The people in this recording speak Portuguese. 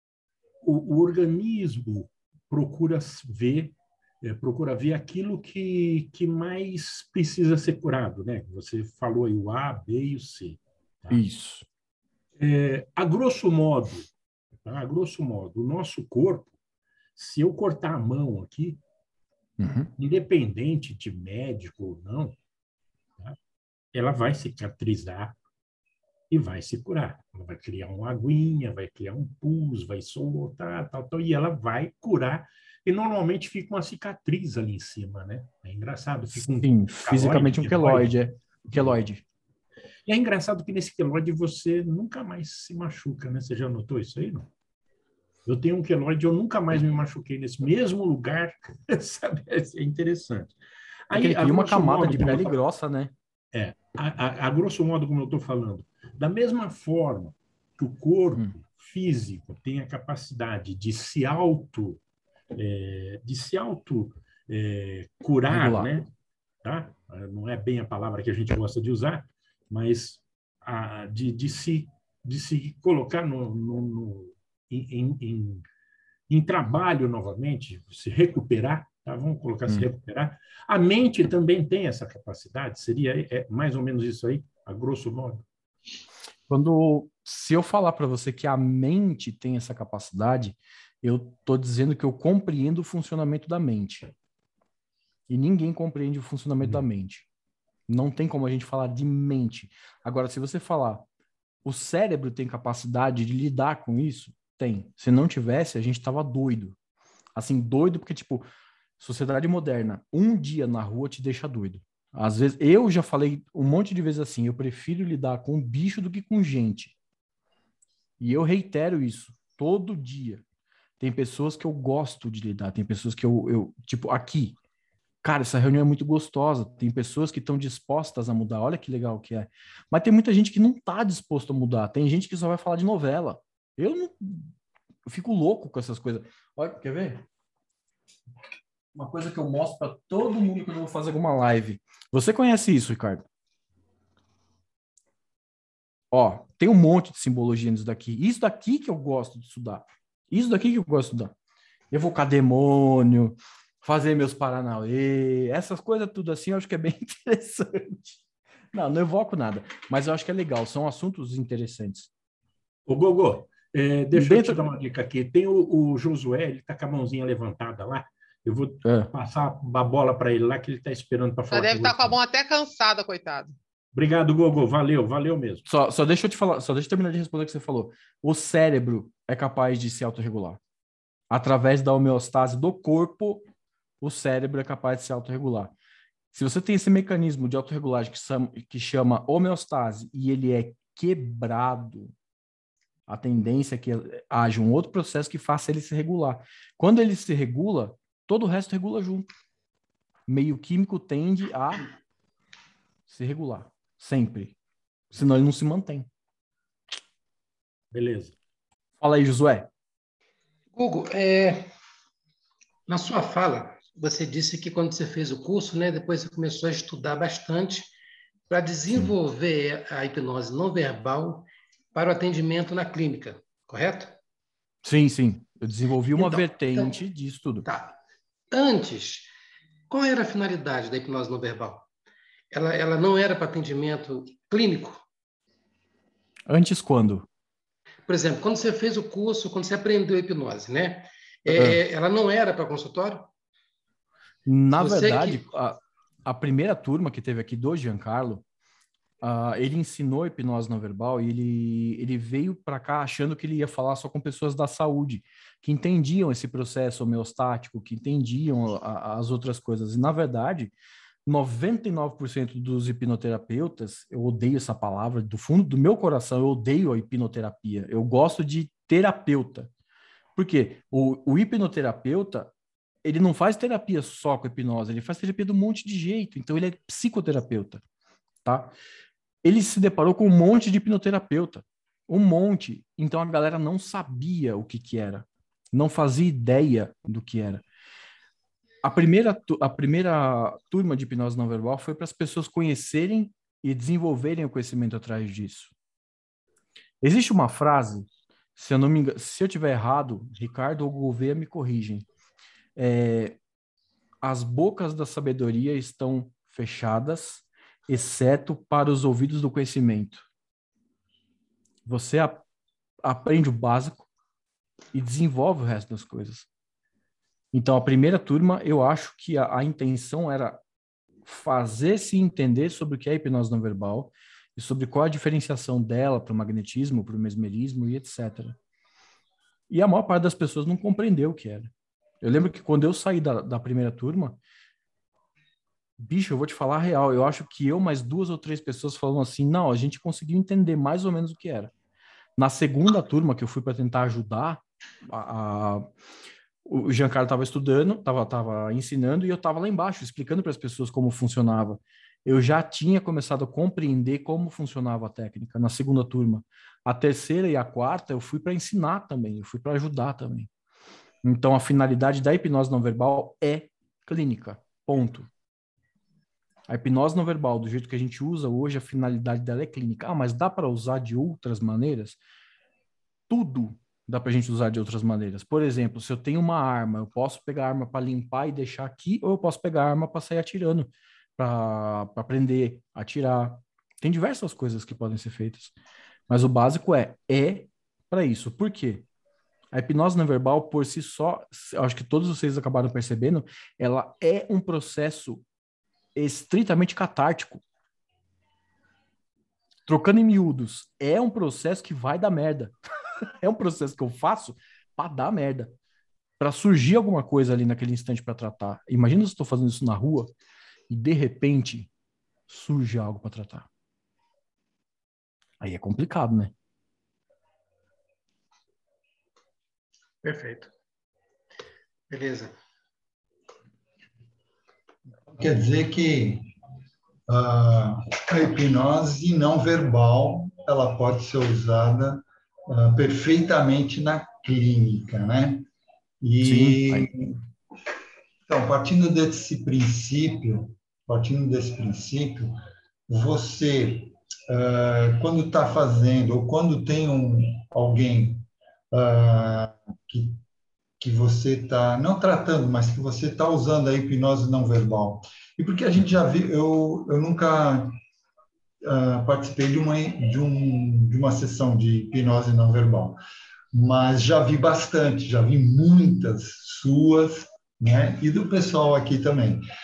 o, o organismo procura ver é, procura ver aquilo que, que mais precisa ser curado, né? Você falou aí o A, B e o C. Tá? Isso. É, a grosso modo, tá? a grosso modo, o nosso corpo se eu cortar a mão aqui, uhum. independente de médico ou não, tá? ela vai cicatrizar e vai se curar. Ela vai criar uma aguinha, vai criar um pus, vai soltar, tal, tal, e ela vai curar. E normalmente fica uma cicatriz ali em cima, né? É engraçado. Fica um Sim, fisicamente um queloide, é. Queloide. E é engraçado que nesse queloide você nunca mais se machuca, né? Você já notou isso aí, não? Eu tenho um queloide, eu nunca mais me machuquei nesse mesmo lugar, sabe? É interessante. É Aí, é uma camada modo, de pele grossa, né? É, a, a, a, grosso modo, como eu estou falando, da mesma forma que o corpo hum. físico tem a capacidade de se auto, é, de se auto é, curar, Regular. né? Tá? Não é bem a palavra que a gente gosta de usar, mas a, de, de, se, de se colocar no, no, no em, em, em trabalho novamente, se recuperar, tá? vamos colocar se hum. recuperar. A mente também tem essa capacidade, seria é, mais ou menos isso aí, a grosso modo. Quando, se eu falar para você que a mente tem essa capacidade, eu estou dizendo que eu compreendo o funcionamento da mente. E ninguém compreende o funcionamento hum. da mente. Não tem como a gente falar de mente. Agora, se você falar, o cérebro tem capacidade de lidar com isso? Tem. Se não tivesse, a gente tava doido. Assim, doido porque, tipo, sociedade moderna, um dia na rua te deixa doido. Às vezes, eu já falei um monte de vezes assim, eu prefiro lidar com bicho do que com gente. E eu reitero isso todo dia. Tem pessoas que eu gosto de lidar, tem pessoas que eu, eu tipo, aqui, cara, essa reunião é muito gostosa. Tem pessoas que estão dispostas a mudar, olha que legal que é. Mas tem muita gente que não está disposto a mudar. Tem gente que só vai falar de novela. Eu não eu fico louco com essas coisas. Olha, quer ver? Uma coisa que eu mostro para todo mundo quando eu vou fazer alguma live. Você conhece isso, Ricardo? Ó, tem um monte de simbologia nisso daqui. Isso daqui que eu gosto de estudar. Isso daqui que eu gosto de estudar. Evocar demônio, fazer meus Paranauê, essas coisas tudo assim, eu acho que é bem interessante. Não, não evoco nada, mas eu acho que é legal, são assuntos interessantes. O Gogô, é, deixa Dentro... eu te dar uma dica aqui. Tem o, o Josué, ele está com a mãozinha levantada lá. Eu vou é. passar a bola para ele lá, que ele está esperando para falar. Já deve estar tá com a mão até cansada, coitado. Obrigado, Gogo. Valeu, valeu mesmo. Só, só deixa eu te falar, só deixa eu terminar de responder o que você falou. O cérebro é capaz de se autorregular. Através da homeostase do corpo, o cérebro é capaz de se autorregular. Se você tem esse mecanismo de autorregulagem que chama homeostase e ele é quebrado, a tendência é que haja um outro processo que faça ele se regular. Quando ele se regula, todo o resto regula junto. Meio químico tende a se regular, sempre. Senão ele não se mantém. Beleza. Fala aí, Josué. Hugo, é, na sua fala, você disse que quando você fez o curso, né, depois você começou a estudar bastante para desenvolver Sim. a hipnose não verbal para o atendimento na clínica, correto? Sim, sim. Eu desenvolvi uma então, vertente então, disso tudo. Tá. Antes, qual era a finalidade da hipnose não verbal? Ela, ela não era para atendimento clínico? Antes quando? Por exemplo, quando você fez o curso, quando você aprendeu hipnose, né? É, ela não era para consultório? Na você verdade, que... a, a primeira turma que teve aqui do Giancarlo, Uh, ele ensinou hipnose não verbal e ele, ele veio para cá achando que ele ia falar só com pessoas da saúde, que entendiam esse processo homeostático, que entendiam a, as outras coisas. E, na verdade, 99% dos hipnoterapeutas, eu odeio essa palavra, do fundo do meu coração, eu odeio a hipnoterapia. Eu gosto de terapeuta. Por quê? O, o hipnoterapeuta, ele não faz terapia só com hipnose, ele faz terapia de um monte de jeito. Então, ele é psicoterapeuta, tá? Ele se deparou com um monte de hipnoterapeuta. Um monte. Então a galera não sabia o que, que era. Não fazia ideia do que era. A primeira, a primeira turma de hipnose não verbal foi para as pessoas conhecerem e desenvolverem o conhecimento atrás disso. Existe uma frase, se eu não me engano, se eu tiver errado, Ricardo ou Gouveia me corrigem. É, as bocas da sabedoria estão fechadas exceto para os ouvidos do conhecimento. Você a, aprende o básico e desenvolve o resto das coisas. Então, a primeira turma, eu acho que a, a intenção era fazer-se entender sobre o que é hipnose não verbal e sobre qual a diferenciação dela para o magnetismo, para o mesmerismo e etc. E a maior parte das pessoas não compreendeu o que era. Eu lembro que quando eu saí da, da primeira turma, bicho, eu vou te falar a real. Eu acho que eu mais duas ou três pessoas falaram assim: não, a gente conseguiu entender mais ou menos o que era. Na segunda turma que eu fui para tentar ajudar, a, a, o Giancarlo estava estudando, estava tava ensinando e eu estava lá embaixo explicando para as pessoas como funcionava. Eu já tinha começado a compreender como funcionava a técnica na segunda turma. A terceira e a quarta eu fui para ensinar também, eu fui para ajudar também. Então a finalidade da hipnose não verbal é clínica. Ponto. A hipnose não verbal, do jeito que a gente usa hoje, a finalidade dela é clínica. Ah, mas dá para usar de outras maneiras? Tudo dá para a gente usar de outras maneiras. Por exemplo, se eu tenho uma arma, eu posso pegar a arma para limpar e deixar aqui, ou eu posso pegar a arma para sair atirando, para aprender, atirar. Tem diversas coisas que podem ser feitas. Mas o básico é, é para isso. Por quê? A hipnose não verbal, por si só, acho que todos vocês acabaram percebendo, ela é um processo estritamente catártico. Trocando em miúdos, é um processo que vai dar merda. é um processo que eu faço para dar merda. Para surgir alguma coisa ali naquele instante para tratar. Imagina se eu estou fazendo isso na rua e de repente surge algo para tratar. Aí é complicado, né? Perfeito. Beleza. Quer dizer que a hipnose não verbal ela pode ser usada perfeitamente na clínica, né? E Sim. então, partindo desse princípio, partindo desse princípio, você quando está fazendo ou quando tem um alguém que que você está não tratando, mas que você está usando a hipnose não verbal. E porque a gente já viu, eu, eu nunca uh, participei de uma, de, um, de uma sessão de hipnose não verbal, mas já vi bastante, já vi muitas suas, né, e do pessoal aqui também.